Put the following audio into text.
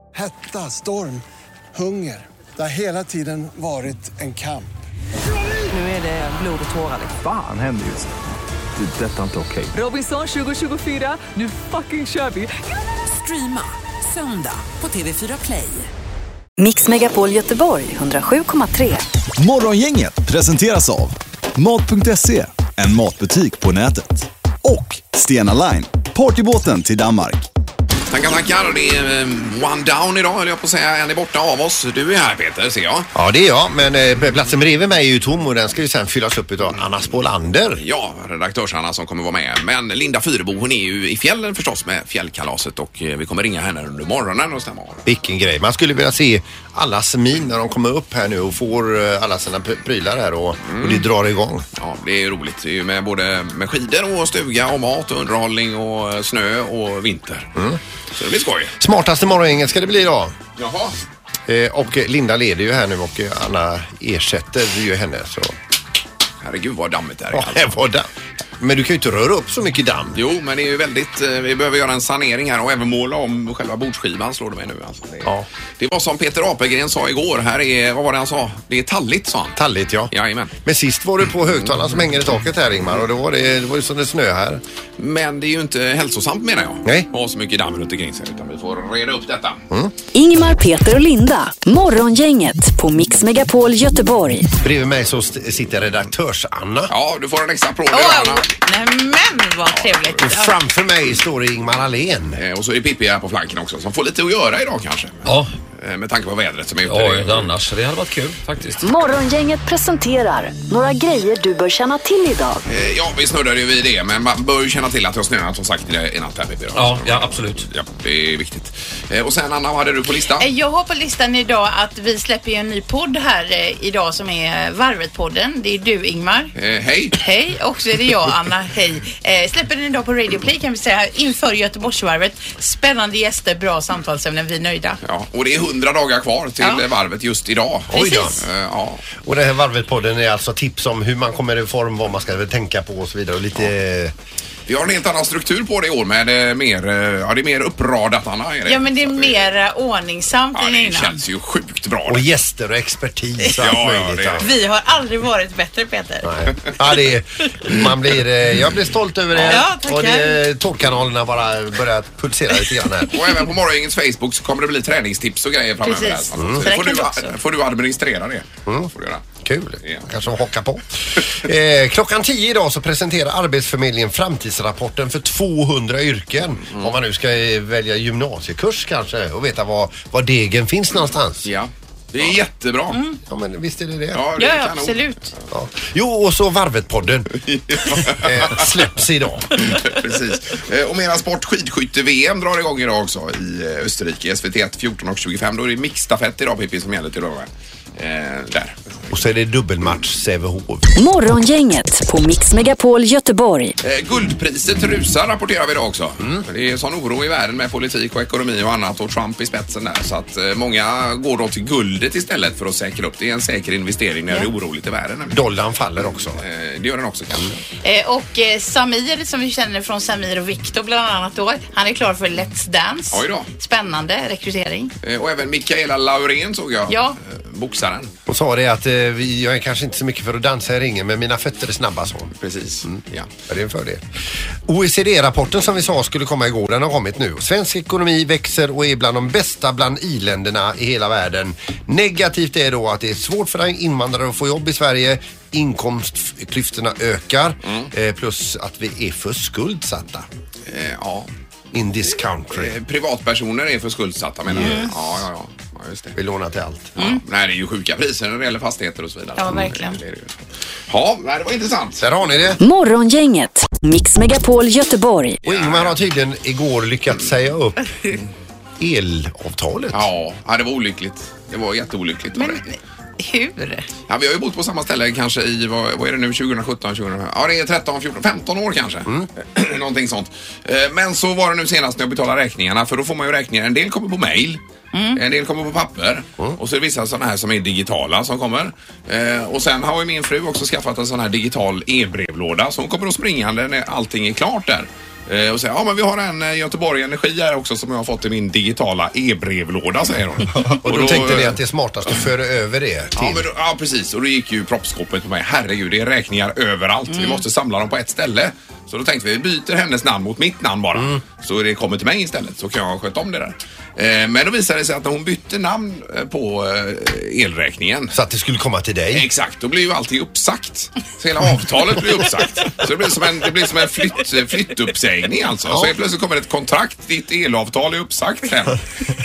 Hetta, storm, hunger. Det har hela tiden varit en kamp. Nu är det blod och tårar. Fan händer just nu. Det. är Detta är inte okej. Robinson 2024, nu fucking kör vi! Streama söndag på TV4 Play. Mix Megapol Göteborg 107,3. Morgongänget presenteras av Mat.se, en matbutik på nätet. Och Stena Line, partybåten till Danmark. Tackar, tackar. Det är eh, one down idag höll jag på att säga. En är borta av oss. Du är här Peter, ser jag. Ja, det är jag. Men eh, platsen bredvid mig är ju tom och den ska ju sen fyllas upp utav Anna Spolander. Ja, redaktörs-Anna som kommer vara med. Men Linda Fyrebo, hon är ju i fjällen förstås med fjällkalaset och eh, vi kommer ringa henne under morgonen och stämma av. Vilken grej. Man skulle vilja se allas min när de kommer upp här nu och får eh, alla sina pr- prylar här och, och det drar igång. Ja, det är ju roligt. Det är ju med både med skidor och stuga och mat och underhållning och eh, snö och vinter. Så det blir skoj. Smartaste morgongänget ska det bli idag. Jaha. Eh, och eh, Linda leder ju här nu och eh, Anna ersätter ju henne. Så. Herregud vad dammigt det här är. Ja, här var damm. Men du kan ju inte röra upp så mycket damm. Jo, men det är ju väldigt... eh, Vi behöver göra en sanering här och även måla om själva bordsskivan slår det mig nu. Alltså, det, Ja. det var som Peter Apelgren sa igår. Här är... Vad var det han sa? Det är talligt, sa han. Talligt ja. Jajamän. Men sist var du på högtalaren som hänger i taket här Ingmar och då var det, det var ju som det snö här. Men det är ju inte hälsosamt menar jag. Nej. Att ha så mycket damm runt omkring sig utan vi får reda upp detta. Ingmar, Peter och Linda. Morgongänget på Mix Megapol Göteborg. Bredvid mig så st- sitter redaktörs-Anna. Ja, du får en extra applåd Wow. Johanna. Nämen vad trevligt. Och framför mig står det Ingmar Ahlén. Eh, Och så är det Pippi här på flanken också som får lite att göra idag kanske. Ja, Eh, Med tanke på vädret som är ute. ja Det- det annars. Det hade varit kul faktiskt. Mm. Morgongänget presenterar några grejer du bör känna till idag. Eh, Ja, vi snurrade ju vid det, men man bör ju känna till att det har snöat som sagt i natt här Pippi. Ja, ja absolut. Ja, det är viktigt. Eh, Och sen Anna, vad hade du på listan? Eh, Jag har på listan idag att vi släpper ju en ny podd här eh, idag som är Varvet-podden. Det är du Ingmar. Eh, hej! Hej och så är det jag Anna, hej. Eh, släpper den idag på Radio Play kan vi säga inför Göteborgsvarvet. Spännande gäster, bra samtalsämnen, vi är nöjda. Ja, och det är hundra dagar kvar till Ja. eh, varvet just idag. Oj då. Eh, Ja, Och den här Varvet-podden är alltså tips om hur man kommer i form, vad man ska tänka på och så vidare. Och lite... vi har en helt annan struktur på det i år med eh, mer, eh, ja, det är mer uppradat Anna. Är det. Ja men det är Så att mera ordningsamt Ja, än det innan. känns ju sjukt bra. Och det. gäster och expertis och allt Ja, ja, möjligt. det Ja, är Vi har aldrig varit bättre Peter. Nej. Ja, det är, man blir, eh, jag blir stolt över det. Ja, tackar. och det, tårkanalerna bara börjar pulsera lite grann här. Och även på morgongängets Facebook så kommer det bli träningstips och grejer framöver. Precis. här, så Mm. det Så får, det du, kan vi också. Mm. får du administrera det. Får du göra. Kul. Ja. Kanske de hockar på. Eh, klockan 10 idag så presenterar Arbetsförmedlingen framtidsrapporten för 200 yrken. Mm. Om man nu ska eh, välja gymnasiekurs kanske och veta var, var degen finns någonstans. Ja. Det är jättebra. Ja, men visst är det det. Ja, det är Mm. Ja, ja kanon. absolut. Ja. Jo, och så Varvet-podden eh, släpps idag. Precis. Eh, Och medan sport skidskytte-VM drar igång idag också i eh, Österrike. SVT 14 och 25. Då är det mixstafett idag Pippi som gäller till då. va? Eh, där. Och så är det dubbelmatch Sävehof. Morgongänget på Mix Megapol Göteborg. Eh, guldpriset rusar rapporterar vi idag också. Det är sån oro i världen med politik och ekonomi och annat och Trump i spetsen där. Så att eh, många går då till guldet istället för att säkra upp. Det är en säker investering när det är oroligt i världen. nämligen. Dollarn faller också. Eh, det gör den också kanske. Eh, och eh, Samir som vi känner från Samir och Viktor bland annat då. Han är klar för Let's Dance. Oj då. Spännande rekrytering. Eh, och även Mikaela Laurén såg jag. Ja. Eh, boxaren. Hon sa det att eh, vi- jag är kanske inte så mycket för att dansa i ringen men mina fötter är snabba så. Precis. Ja. Ja, det är en fördel. OECD-rapporten som vi sa skulle komma igår, den har kommit nu. Svensk ekonomi växer och är bland de bästa bland i-länderna i hela världen. Negativt är då att det är svårt för invandrare att få jobb i Sverige. Inkomstklyftorna ökar. Mm. Eh, plus att vi är för skuldsatta Eh, ja. in this country. Eh, Privatpersoner är för skuldsatta menar jag. Ja, ja, ja. ja just det. Vi lånar till allt. Ja, nej, det är ju sjuka priser när det gäller fastigheter och så vidare. Mm. Ja, verkligen. Det är det ju. Ja, nej, det var intressant. Där har ni det. Morgongänget, Mix Megapol Göteborg. Och Ingmar har tydligen igår lyckats säga upp elavtalet. Ja, ja, det var olyckligt. Det var jätteolyckligt. var Men det. hur? Ja, vi har ju bott på samma ställe kanske i, vad, vad är det nu, 2017, 2015? Ja, det är 13, 14, 15 år kanske. Mm. Någonting sånt. Eh, Men så var det nu senast när jag betalade räkningarna, för då får man ju räkningar. En del kommer på mail. En del kommer på papper Mm. och så är det vissa sådana här som är digitala som kommer. Eh, och sen har ju min fru också skaffat en sån här digital e-brevlåda så hon kommer att springande när allting är klart där. Eh, Och säger, ja men vi har en eh, Göteborg Energi här också som jag har fått i min digitala e-brevlåda säger hon. Och då, tänkte ni att det är smartast att föra över det till... eh, Ja, men då, ja precis och då gick ju proppskåpet på mig. Herregud det är räkningar överallt. Vi måste samla dem på ett ställe. Så då tänkte vi, vi byter hennes namn mot mitt namn bara. Så det kommer till mig istället så kan jag sköta om det där. Eh, Men då visade det sig att när hon bytte namn eh, på eh, elräkningen Så att det skulle komma till dig. Exakt, då blir ju allting uppsagt. Så hela avtalet blir uppsagt. Så det blir som en, det blir som en flytt, flyttuppsägning alltså. Så helt plötsligt kommer ett kontrakt, ditt elavtal är uppsagt sen.